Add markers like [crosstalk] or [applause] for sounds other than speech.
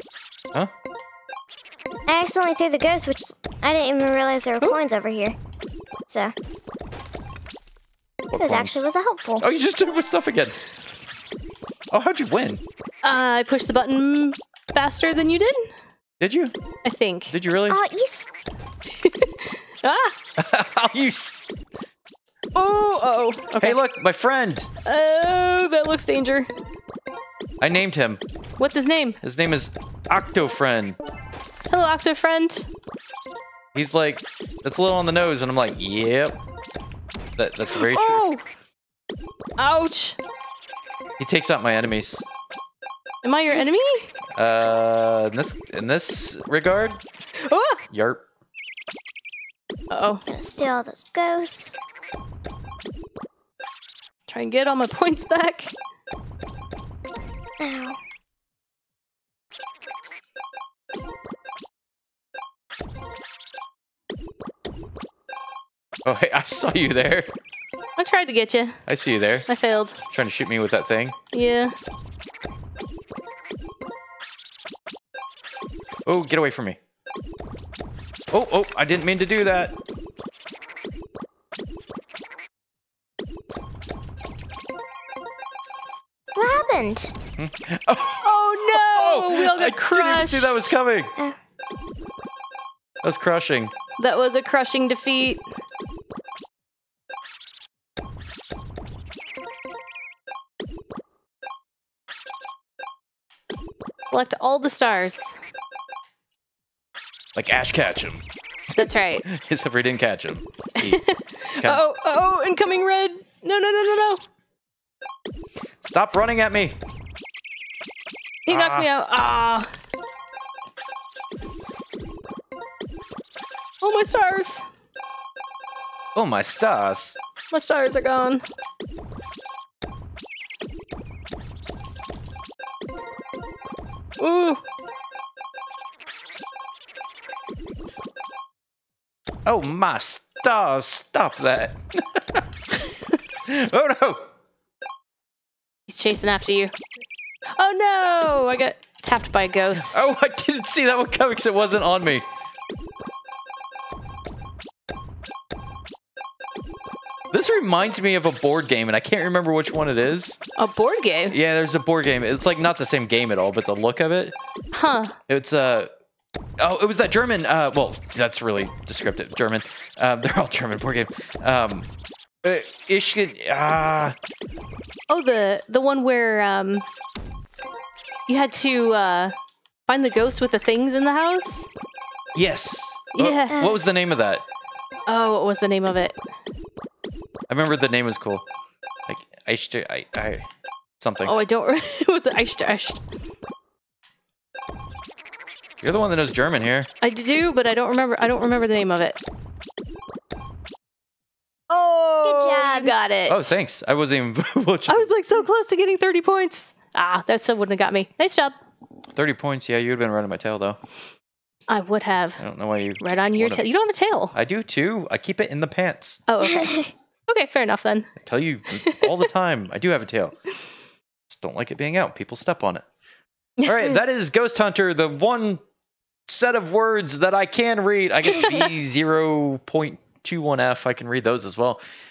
Huh? I accidentally threw the ghost, which I didn't even realize there were coins over here. So, What it was coins? actually was helpful. Oh, you just took my stuff again. Oh, how'd you win? Uh, I pushed the button faster than you did? Did you? I think. Did you really? Oh, you. s- [laughs] Ah! Oh, [laughs] you s- Oh! Oh! Okay. Hey, look, my friend. Oh, that looks danger. I named him. What's his name? His name is Octofriend. Hello, Octo friend. He's like, that's a little on the nose, and I'm like, yep. That, that's very true. Oh! Ouch! He takes out my enemies. Am I your enemy? Uh, in this in this regard, Oh! yarp. Uh-oh. Gonna steal all those ghosts. Try and get all my [laughs] points back. Ow. Oh, hey, I saw you there. I tried to get you. I see you there. I failed. Trying to shoot me with that thing. Yeah. Oh, get away from me. Oh, oh, I didn't mean to do that. What happened? Hmm? [laughs] Oh. oh no! Oh, we all got I crushed. didn't even see that was coming. Oh. That was crushing. That was a crushing defeat. Collect all the stars. Like Ash Ketchum. That's right. [laughs] Except he didn't catch him. [laughs] Oh, oh, incoming red. No, no, no, no, no. Stop running at me. He knocked Ah. me out. Ah. Oh, my stars. Oh, my stars. My stars are gone. Ooh. Oh, my stars. Stop that. [laughs] oh, no. He's chasing after you. Oh no! I got tapped by a ghost. Oh, I didn't see that one coming because it wasn't on me. This reminds me of a board game, and I can't remember which one it is. A board game? Yeah, there's a board game. It's like not the same game at all, but the look of it. Huh. It's uh oh, it was that German. Uh, well, that's really descriptive. German. Um, [laughs] they're all German board game. Um, uh, ich ah Oh, the the one where um you had to uh find the ghost with the things in the house. yes. Oh, Yeah. what was the name of that? Oh, what was the name of it? I remember the name was cool. Like ich I I something. Oh, I don't. re- [laughs] it was Eish Eish. You're the one that knows German here. I do, but I don't remember. I don't remember the name of it. Oh, Good job. you got it. Oh, thanks. I wasn't even. [laughs] watching. I was like so close to getting thirty points. Ah, that still wouldn't have got me. Nice job. Thirty points. Yeah, you would have been running my tail though. I would have. I don't know why you. Right on your tail. You don't have a tail. I do too. I keep it in the pants. Oh, okay. [laughs] okay, fair enough then. I tell you all the time. I do have a tail. Just don't like it being out. People step on it. All right, that is Ghost Hunter, the one set of words that I can read. I get B [laughs] zero point two one F. I can read those as well.